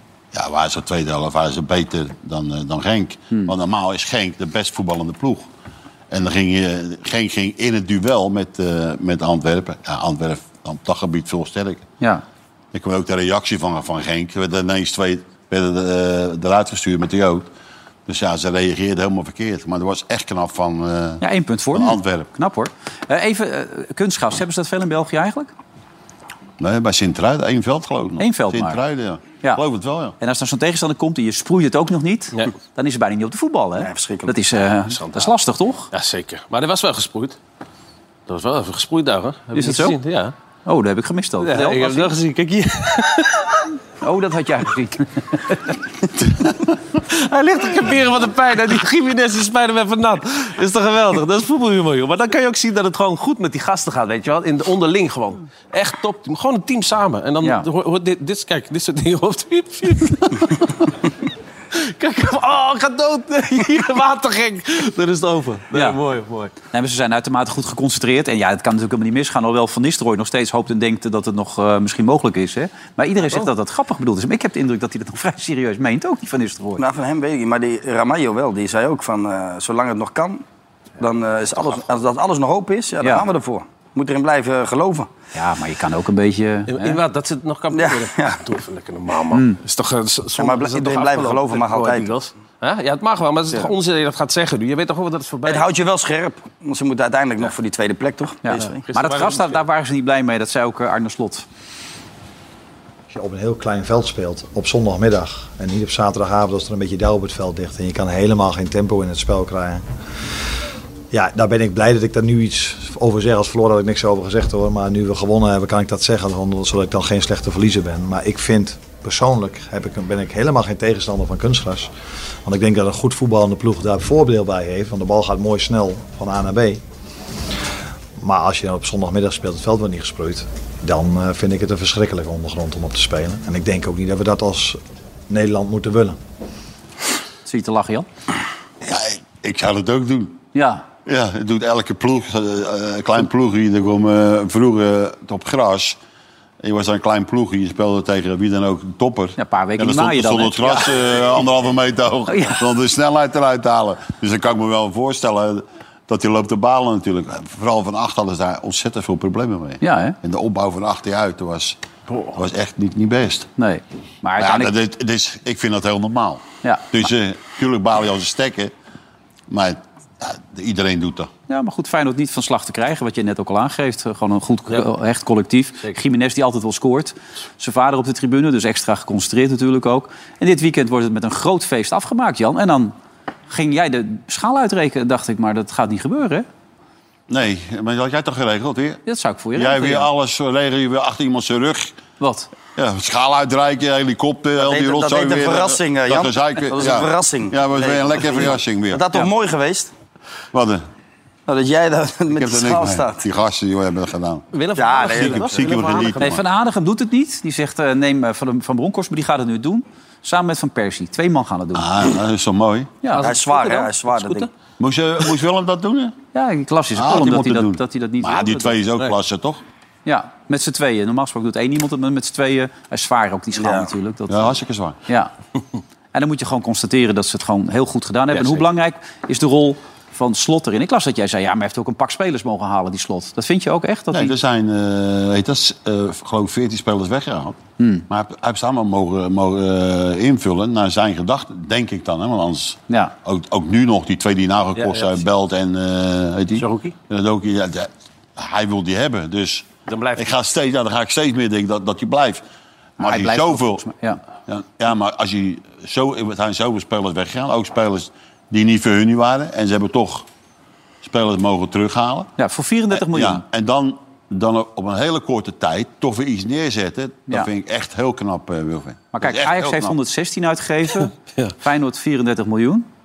ja, waren ze tweede helft waren ze beter dan, eh, dan Genk. Hmm. Want normaal is Genk de best voetballende ploeg. En dan ging, je- Genk ging in het duel met, eh, met Antwerpen. Ja, Antwerpen op dat gebied veel sterker. Ja. Ik kwam ook de reactie van, van Genk. We werden ineens twee werden, eh, eruit gestuurd met de Jood. Dus ja, ze reageerden helemaal verkeerd. Maar dat was echt knap van... eh, ja, één punt voor nu. Antwerp. Knap, hoor. Eh, even, eh, kunstgras, hebben ze dat veel in België eigenlijk? nee, bij Sint-Truiden. één veld geloof ik nog. Eén veld maar. Sint-Truiden, ja. Ja. Geloof het wel, ja. En als er zo'n tegenstander komt en je sproeit het ook nog niet... Nee. dan is het bijna niet op de voetbal, hè? Nee, verschrikkelijk. Dat is, eh, dat is lastig, toch? Ja, zeker. Maar er was wel gesproeid. Er was wel even gesproeid daar, hoor. Heb Is je dat niet gezien? Ja. Oh, dat heb ik gemist ook. ja ik heb het wel gezien. Kijk hier. Oh, dat had jij gezien. Hij ligt te kaperen van de pijn. En die Jiménez is Spider-Man van nat. Is toch geweldig? Dat is voetbalhumor, joh. Maar dan kan je ook zien dat het gewoon goed met die gasten gaat, weet je wel. In de onderling gewoon. Echt top. Gewoon een team samen. En dan Ja. hoor- hoor dit, dit, kijk, dit soort dingen hoort. Kijk, oh, ik ga dood. Hier, watergek. Dat is het over. Nee, Ja. Mooi, mooi. Nee, maar ze zijn uitermate goed geconcentreerd. En ja, het kan natuurlijk helemaal niet misgaan. Alhoewel Van Nistelrooy nog steeds hoopt en denkt dat het nog eh, misschien mogelijk is. Hè? Maar iedereen Oh. zegt dat dat grappig bedoeld is. Maar ik heb de indruk dat hij dat nog vrij serieus meent. Ook die Van Nistelrooy. Nou, van hem weet ik niet, maar die Ramalho wel. Die zei ook van, eh, zolang het nog kan, dan eh, is alles, als dat alles nog hoop is, ja, dan Ja. gaan we ervoor. Moet erin blijven eh, geloven. Ja, maar je kan ook een beetje... In, hè? Hmm. inderdaad, dat ze het nog kan Ja, proberen. Ah, ja. Doe even lekker normaal, man. Is toch, eh, z- maar zondag bl- is het iedereen toch blijven afgelopen Oh, geloven mag voor altijd. Eagles? Hè? Ja, het mag wel, maar het is toch onzin dat je dat gaat zeggen nu? Je weet toch wel dat het voorbij Het houdt je wel scherp, want ze moeten uiteindelijk nog voor die tweede plek, toch? Ja. PSV. Maar dat gras, daar, daar waren ze niet blij mee. Dat zei ook eh, Arne Slot. Als je op een heel klein veld speelt op zondagmiddag en niet op zaterdagavond als er een beetje dauw op het veld ligt en je kan helemaal geen tempo in het spel krijgen. Ja, daar ben ik blij dat ik daar nu iets over zeg. Als verloren had ik niks over gezegd hoor, maar nu we gewonnen hebben kan ik dat zeggen, want- zodat ik dan geen slechte verliezer ben. Maar ik vind persoonlijk heb ik, ben ik helemaal geen tegenstander van kunstgras. Want ik denk dat een goed voetballende ploeg daar voordeel bij heeft, want de bal gaat mooi snel van A naar B. Maar als je dan op zondagmiddag speelt, het veld wordt niet gesproeid. Dan eh, vind ik het een verschrikkelijke ondergrond om op te spelen. En ik denk ook niet dat we dat als Nederland moeten willen. Zie je te lachen, Jan? ja ik, ik zou het ook doen. Ja. Ja, het doet elke ploeg. eh, eh, klein ploegje, daar kwam eh, vroeger het op gras. Je was dan een klein ploegje, je speelde tegen wie dan ook, een topper. Ja, een paar weken en dan na stond, je dan, stond het gras eh, anderhalve meter hoog. Oh, ja. Dan de snelheid eruit te halen. Dus dan kan ik me wel voorstellen dat hij loopt de balen natuurlijk. Vooral van acht hadden ze daar ontzettend veel problemen mee. Ja, hè? En de opbouw van achteruit was, was echt niet, niet best. Nee. Maar Ja, uiteindelijk... dat, dat is, ik vind dat heel normaal. eh, Ja. Dus natuurlijk baal je als een stekker. Maar Ja, iedereen doet dat. Ja, maar goed, Feyenoord niet van slag te krijgen, wat je net ook al aangeeft. Eh, Gewoon een goed, eh, hecht collectief. Jiménez die altijd wel scoort. Zijn vader op de tribune, dus extra geconcentreerd natuurlijk ook. En dit weekend wordt het met een groot feest afgemaakt, Jan. En dan ging jij de schaal uitrekenen, dacht ik, maar dat gaat niet gebeuren, hè? Nee, maar dat had jij toch geregeld weer? Dat zou ik voor je Jij regelen, weer Jan. alles regelen, je weer achter iemand zijn rug. Wat? Ja, schaal uitreiken, helikopter, al die heet- dat rotzooi heet een weer. verrassing, eh, Jan. gezeik weer. Dat is een Ja. verrassing. Ja, maar het is weer een Nee. lekkere verrassing weer. Dat had toch mooi geweest? Wat een- Nou, dat jij daar met Ik de heb er niks schaal mee. staat. Die gasten die hebben dat gedaan. Willem van Ja, Hanegem. nee, Willem Ik heb van ziek Hanegem. geliefd. Nee, Van Aardigem doet het niet. Die zegt, eh, neem eh, Van, van Bronckhorst, maar die gaat het nu doen. Samen met Van Persie. Twee man gaan het doen. Ah, dat is zo mooi. Ja, Hij is zwaar, hè? Hij is zwaar, dat dat is goed, ding. Moest, eh, moest Willem dat doen? hè? hè? Ja, ik las in zijn Ah, column die dat hij moet het dat, doen. dat hij dat niet Maar wilde die doen. twee is ook klasse, toch? Ja, met z'n tweeën. Normaal gesproken doet één iemand het, maar met z'n tweeën. Hij is zwaar ook, die schaal Ja. natuurlijk. Dat, eh, Ja, hartstikke zwaar. ja. En dan moet je gewoon constateren dat ze het gewoon heel goed gedaan hebben. en hoe zeker. belangrijk is de rol van Slot erin? Ik las dat jij zei, ja, maar hij heeft ook een pak spelers mogen halen, die Slot. Dat vind je ook echt? Dat Nee, die- er zijn, eh, weet dat, eh geloof ik, 14 spelers weggehaald. Hmm. Maar hij heeft- hij heeft ze allemaal mogen, mogen eh, invullen naar zijn gedachten, denk ik dan. Hè? Want anders, Ja. ook, ook nu nog, die twee die nagekost Ja, ja, zijn, precies. Belt en... eh heet die? Saruki? Saruki, ja, de- hij wil die hebben, dus... Dan blijft ik hij. ga steeds, ja, dan ga ik steeds meer denken dat, dat hij blijft. Maar als hij je blijft ook, zoveel... volgens mij. Ja. Ja, ja, maar als je zo, er zijn zoveel spelers weggegaan. Ook spelers die niet voor hun waren. En ze hebben toch spelers mogen terughalen. ja, voor 34 miljoen. Ja, en dan, dan op een hele korte tijd toch weer iets neerzetten. Dat Ja. vind ik echt heel knap, eh, Wilfred. Maar Dat kijk, is echt Ajax heel heeft knap. 116 uitgegeven. Feyenoord 34 miljoen.